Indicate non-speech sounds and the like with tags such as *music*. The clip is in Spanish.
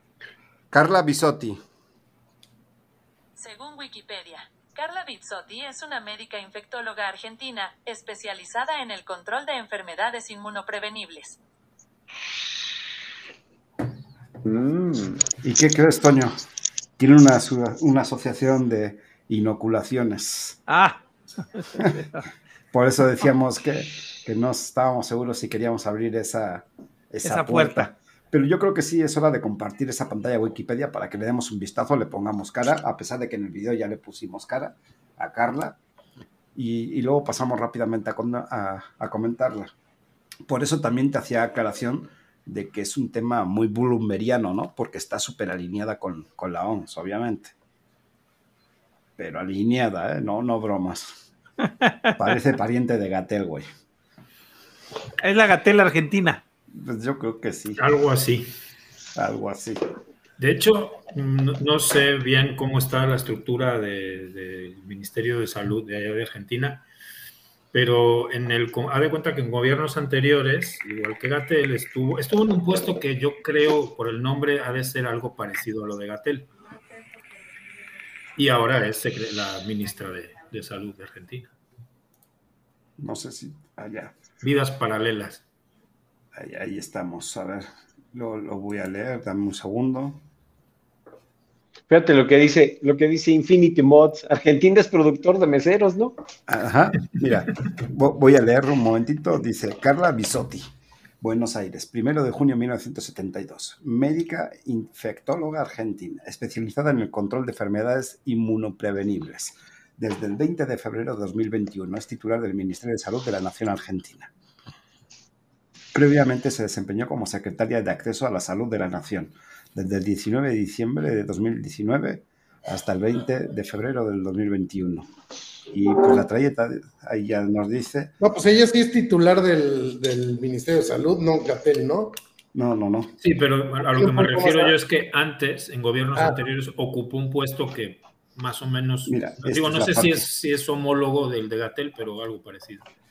Carla Bisotti. Según Wikipedia, Carla Bizzotti es una médica infectóloga argentina especializada en el control de enfermedades inmunoprevenibles. Mm. ¿Y qué crees, Toño? Tiene una, una asociación de inoculaciones. Ah, *laughs* Por eso decíamos que, que no estábamos seguros si queríamos abrir esa, esa, Esa puerta. puerta. Pero yo creo que sí es hora de compartir esa pantalla Wikipedia para que le demos un vistazo, le pongamos cara, a pesar de que en el video ya le pusimos cara a Carla, y, y luego pasamos rápidamente a, a- a comentarla. Por eso también te hacía aclaración de que es un tema muy bloomeriano, ¿no? Porque está súper alineada con, con la OMS, obviamente. Pero alineada, ¿eh? No, no bromas. *laughs* Parece pariente de Gatel, güey. Es la gatela argentina. Pues yo creo que sí, Algo así. algo así. De hecho, no, no sé bien cómo está la estructura de- del Ministerio de Salud de allá de Argentina, pero en el, haz de cuenta que en gobiernos anteriores, igual que Gatel, estuvo, estuvo en un puesto que yo creo por el nombre ha de ser algo parecido a lo de Gatel. Y ahora es la ministra de, de Salud de Argentina. No sé si allá. Vidas paralelas. Ahí, ahí estamos. A ver, lo, lo voy a leer, dame un segundo. Fíjate lo que dice, lo que dice Infinity Mods. Argentina es productor de meseros, ¿no? Ajá, mira, vo- voy a leerlo un momentito. Dice Carla Bisotti, Buenos Aires, primero de junio de 1972. Médica infectóloga argentina, especializada en el control de enfermedades inmunoprevenibles. Desde el 20 de febrero de 2021 es titular del Ministerio de Salud de la Nación Argentina. Previamente se desempeñó como secretaria de Acceso a la Salud de la Nación, desde el 19 de diciembre de 2019 hasta el 20 de febrero del 2021. Y pues la trayectoria, ahí ya nos dice, No, pues ella sí es titular del, del Ministerio de Salud, no Gatel, ¿no? no, no, no, Sí, pero a lo que me ¿Cómo refiero yo es que antes, en gobiernos Ah. anteriores, ocupó un puesto que más o menos, Mira, digo, no sé si es, si es homólogo del de Gatel, pero algo parecido.